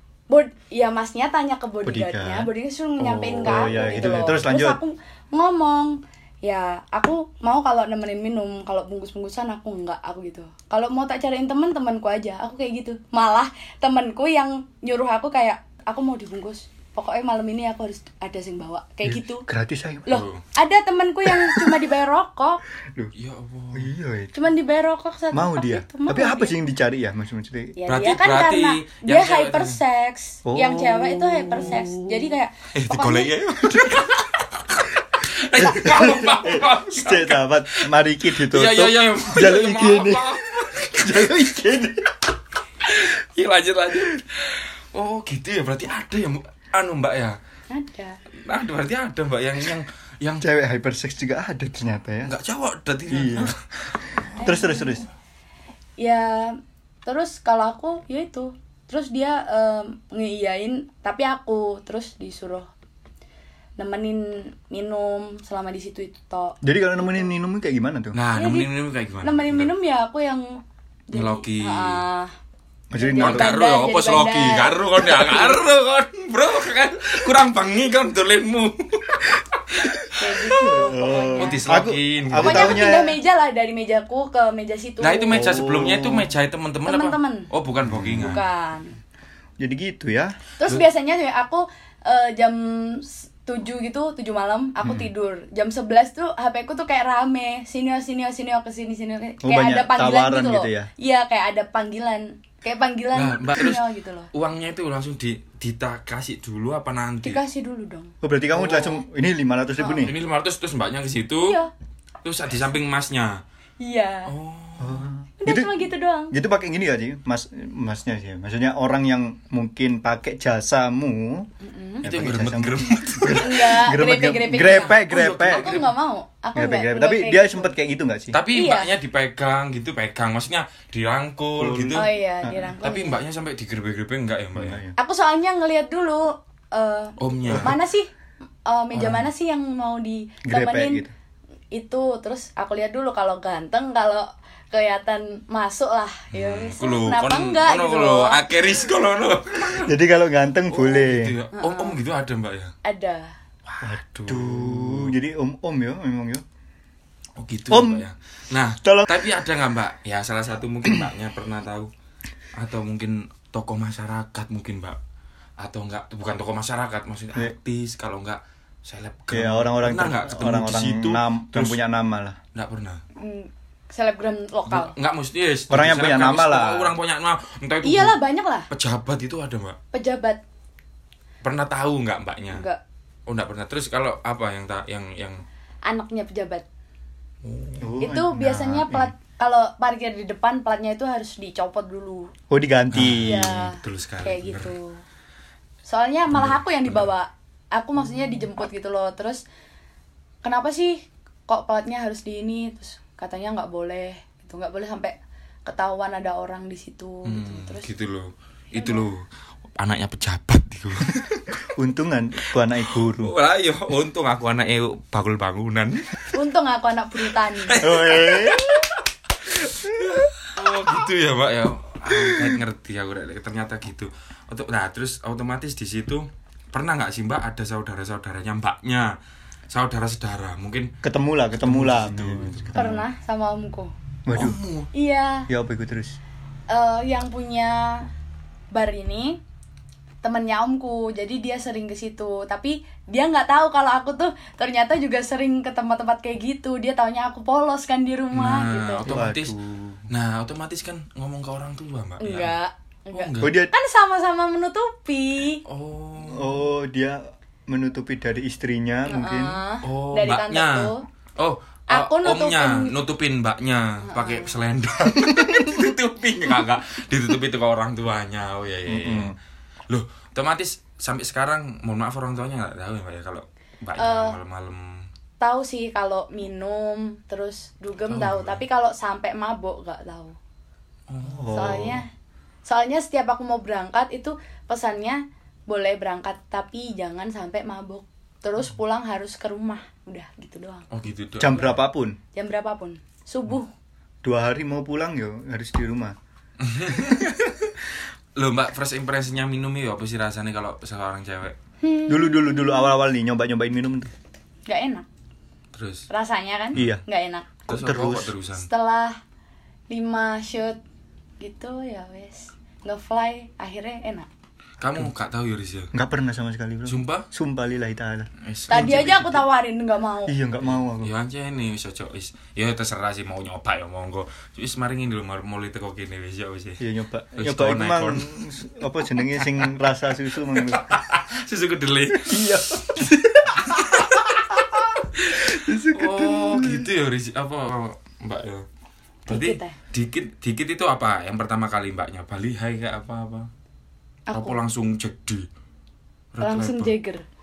bod ya masnya tanya ke bodyguardnya Bodyguard. bodyguard suruh nyampein Oh, ke aku ya, gitu gitu. loh Terus lanjut. aku ngomong ya aku mau kalau nemenin minum kalau bungkus-bungkusan aku enggak aku gitu kalau mau tak cariin temen temanku aja aku kayak gitu malah temanku yang nyuruh aku kayak aku mau dibungkus pokoknya malam ini aku harus ada yang bawa kayak gitu Gratis ayo. loh ada temanku yang cuma dibayar rokok Loh, Ya Allah. Iya. ya. cuma dibayar rokok satu Mau pak dia. itu. Mau Tapi apa dia. sih yang dicari ya maksud maksudnya? Ya, Berarti- dia kan berarti karena yang dia cewek- hypersex, Oh. yang cewek itu hypersex. Jadi kayak Eh, digolek pokoknya- ya. Eh, maaf, maaf, maaf. Cek sahabat, mari kita ditutup. Iya, iya, iya. Jalur Maaf, ini. maaf. Jalur ini. Iya, lanjut, lanjut. Oh, gitu ya. Berarti ada ya, Mbak? anu mbak ya. ada. Nah, berarti ada mbak yang yang yang Cewek hypersex juga ada ternyata ya. nggak cowok berarti. kan? Iya. Terus terus terus. Ya terus kalau aku ya itu. Terus dia em, ngeiyain tapi aku terus disuruh nemenin minum selama di situ itu tok. Jadi kalau nemenin minum kayak gimana tuh? Nah, Iya, nemenin di- minum kayak gimana? Nemenin minum ya aku yang jadi- Ngeloki. Ah. Maksudnya Kon Jadi naruh- bandar, karo ya apa jadi sloki? bandar. Karo kon ya karo kon, Bro. Kan kurang bengi kan kon dolenmu. Kayak gitu Oh, pokoknya. dislokin. Aku Pokoknya aku taunya- pindah meja lah dari mejaku ke meja situ. Nah, itu meja Oh. sebelumnya itu meja teman-teman apa? Teman-teman. Oh, bukan bookingan. Bukan. Jadi gitu ya. Terus biasanya tuh ya, aku eh, jam 7 gitu, 7 malam aku Hmm. tidur. Jam 11 tuh HP ku tuh kayak rame, senior senior senior ke sini sini kayak Oh, banyak ada panggilan tawaran gitu loh. gitu ya? Iya, kayak ada panggilan. Kayak panggilan Nah, Mbak, terus senior gitu loh. uangnya itu langsung di dita kasih dulu apa nanti? Dikasih dulu dong. Oh berarti kamu langsung ini 500 ribu nih. Oh, Ini 500 terus mbaknya ke Oh? situ. Iya. Terus di samping masnya. Iya. Udah Gitu cuma gitu doang. gitu pakai gini gak sih mas masnya sih maksudnya orang yang mungkin pakai jasamu Itu yang geremet-geremet. Enggak, grepe-grepe. grepe grepe grepe gitu ya. Aku enggak mau. Aku grepe enggak. grepe enggak tapi kayak dia gitu. sempet kayak gitu gak sih Tapi Iya. mbaknya dipegang gitu, pegang maksudnya dirangkul gitu. Oh iya, dirangkul. Tapi mbaknya sampai digerbe-gerbe enggak ya, Mbak ya? Enggak ya. Aku soalnya ngeliat dulu eh, Omnya. mana sih eh, meja mana sih yang mau ditemenin Iya. Grepe gitu. itu terus aku lihat dulu kalau ganteng kalau kelihatan masuk lah ya Hmm. wis, Kulo, kenapa kan- enggak gitu loh Akeris kulo lo. jadi kalau ganteng Gitu boleh ya. Om om gitu ada mbak ya. ada Waduh. Tuh, jadi om om ya memang ya Oh gitu Om. mbak ya. Nah, Tolong. tapi ada nggak mbak? Ya salah satu mungkin mbaknya pernah tahu atau mungkin tokoh masyarakat mungkin mbak atau enggak bukan tokoh masyarakat maksudnya Iya. artis kalau enggak selebgram ya orang-orang pernah ter- nggak ketemu orang-orang di situ nam yang terus punya nama lah enggak pernah mm, selebgram lokal enggak mesti yes, Orang yang punya selebgram, nama yes, lah. orang punya nama entah itu iyalah banyak lah pejabat itu ada mbak pejabat pernah tahu nggak mbaknya enggak oh enggak pernah terus kalau apa yang tak yang yang anaknya pejabat Oh, ya? itu enak. biasanya plat kalau parkir di depan platnya itu harus dicopot dulu oh diganti Iya, betul sekali, kayak bener. gitu. Soalnya malah aku yang dibawa. Aku maksudnya dijemput gitu loh. Terus kenapa sih kok platnya harus di ini? Terus katanya nggak boleh. Itu nggak boleh sampai ketahuan ada orang di situ gitu. hmm, Terus gitu loh itu loh anaknya pejabat gitu itu untungan ku anak guru lah yo untung aku anaknya bakul bangunan untung aku anak perhutani. oh, eh. oh gitu ya pak ya aku ngerti aku Rek. ternyata gitu Oto- nah terus otomatis di situ pernah nggak sih mbak ada saudara saudaranya mbaknya saudara saudara mungkin ketemu lah ketemu lah Pernah sama omku. waduh kamu Iya, ya apa itu terus eh, yang punya bar ini temennya omku jadi dia sering ke situ tapi dia nggak tahu kalau aku tuh ternyata juga sering ke tempat-tempat kayak gitu dia taunya aku polos kan di rumah nah gitu otomatis Waduh. nah otomatis kan ngomong ke orang tua mbak ya? enggak Oh, enggak oh dia kan sama-sama menutupi oh oh dia menutupi dari istrinya mungkin Ah, Oh, dari mbaknya. tanteku Oh, Aku eh, omnya nutupin- nutupin mbaknya pakai selendang. Ditutupin enggak enggak ditutupi itu ke orang tuanya. Oh iya iya. iya. Mm-mm. Loh, otomatis sampai sekarang mohon maaf orang tuanya enggak tahu ya Mbak ya kalau mbaknya Eh. malam-malam. tahu sih kalau minum terus dugem Tahu. tahu tapi kalau sampai mabok nggak tahu Oh. soalnya soalnya setiap aku mau berangkat itu pesannya boleh berangkat tapi jangan sampai mabuk Hmm. terus pulang harus ke rumah udah gitu doang Oh gitu dong. jam berapapun jam berapapun subuh Hmm. dua hari mau pulang yo harus di rumah Loh, Mbak, first impressionnya minum ya apa sih rasanya kalau seorang cewek? Hmm. dulu dulu dulu awal awal nih nyoba nyobain minum tuh nggak enak Terus rasanya kan Iya. nggak enak Kok apa terus? kok terusan. setelah lima shoot gitu ya wes ngefly akhirnya enak Kamu enggak tahu ya Rizya? nggak pernah sama sekali bro Sumpah? sumpah lillahi taala Wis, tadi cewek aja aku gitu. tawarin nggak mau iya nggak mau aku Ya aja ini wis ojo wis. Ya terserah sih mau nyoba ya monggo. Wis maringin dulu mar mulai teko kene wis ya wis. ya. iya nyoba Wis, nyoba kon, itu mang kon. apa jenenge sing rasa susu mang Susu kedelai. iya Oh, gitu ya Riz. Apa Mbak ya? Berarti Dikit, eh. dikit dikit itu apa? Yang pertama kali Mbaknya Bali hai kayak apa-apa? Aku. Apa langsung jadi? Red langsung label. jagger